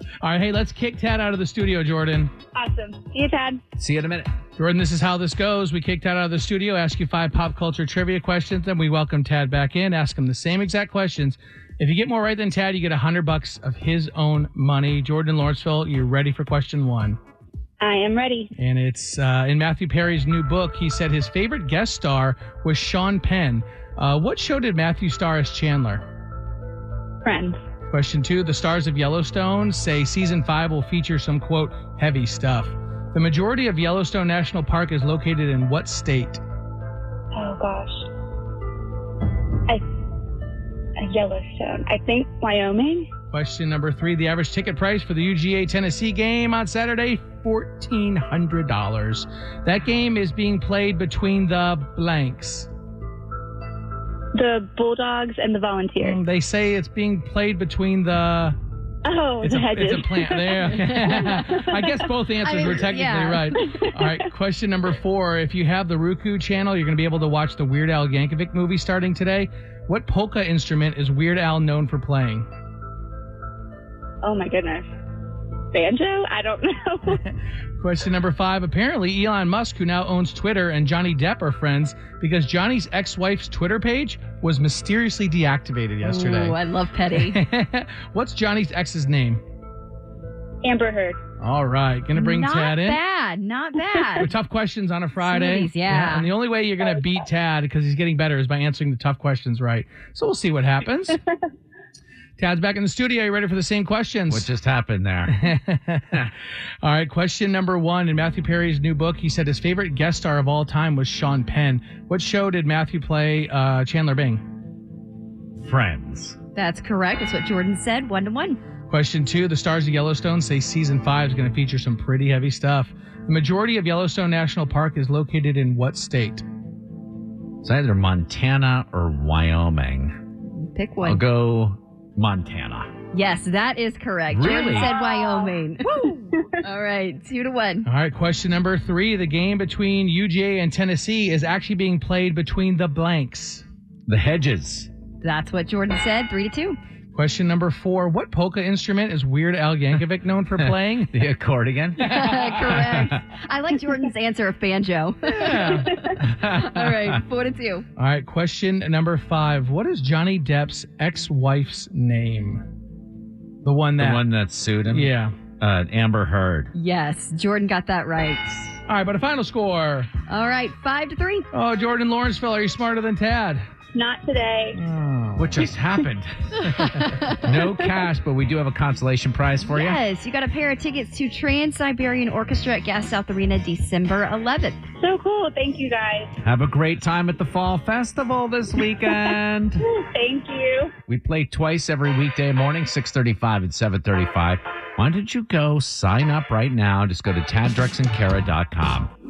All right, hey, let's kick Tad out of the studio, Jordan. Awesome. See you, Tad. See you in a minute. Jordan, this is how this goes. We kick Tad out of the studio, ask you five pop culture trivia questions, then we welcome Tad back in, ask him the same exact questions. If you get more right than Tad, you get a hundred bucks of his own money. Jordan Lawrenceville, you're ready for question one. I am ready. And it's uh, in Matthew Perry's new book. He said his favorite guest star was Sean Penn. Uh, what show did Matthew star as Chandler? Friends. Question two The stars of Yellowstone say season five will feature some, quote, heavy stuff. The majority of Yellowstone National Park is located in what state? Oh gosh. I a Yellowstone. I think Wyoming. Question number three The average ticket price for the UGA Tennessee game on Saturday, $1,400. That game is being played between the blanks. The Bulldogs and the Volunteers. Mm, They say it's being played between the. Oh, It's the a, hedges. it's a plant. There. I guess both answers I mean, were technically yeah. right. All right. Question number four. If you have the Roku channel, you're going to be able to watch the Weird Al Yankovic movie starting today. What polka instrument is Weird Al known for playing? oh my goodness. Banjo? I don't know. Question number five. Apparently, Elon Musk, who now owns Twitter, and Johnny Depp are friends because Johnny's ex wife's Twitter page was mysteriously deactivated yesterday. Ooh, I love petty. What's Johnny's ex's name? Amber Heard. All right, gonna bring not Tad in. bad, not bad. With tough questions on a Friday. Smoothies, yeah. And the only way you're going to beat Tad because he's getting better is by answering the tough questions right. So we'll see what happens. Tad's back in the studio. You ready for the same questions? What just happened there? all right. Question number one in Matthew Perry's new book, he said his favorite guest star of all time was Sean Penn. What show did Matthew play uh, Chandler Bing? Friends. That's correct. That's what Jordan said. One to one. Question two The stars of Yellowstone say season five is going to feature some pretty heavy stuff. The majority of Yellowstone National Park is located in what state? It's either Montana or Wyoming. Pick I'll Oh, one. go Montana. Yes, that is correct. Really? Jordan said Wyoming. Woo! All right, two to one. All right, question number three. The game between UGA and Tennessee is actually being played between the blanks. The hedges. That's what Jordan said. Three to two. Question number four. What polka instrument is Weird Al Yankovic known for playing? the accordion. correct. I like Jordan's answer of banjo. Yeah. All right, four to two. All right, question number five. What is Johnny Depp's ex wife's name? The one that. The one that sued him. Yeah. Uh, Amber Heard. Yes, Jordan got that right. All right, but a final score. All right, five to three. Oh, Jordan Lawrenceville, are you smarter than Tad? Not today. Oh. What just happened? no cash, but we do have a consolation prize for you. Yes, you got a pair of tickets to Trans Siberian Orchestra at Gas South Arena December 11th. So cool. Thank you guys. Have a great time at the Fall Festival this weekend. Thank you. we play twice every weekday morning, 635 and 735. Why don't you go sign up right now? Just go to taddrexandkara.com.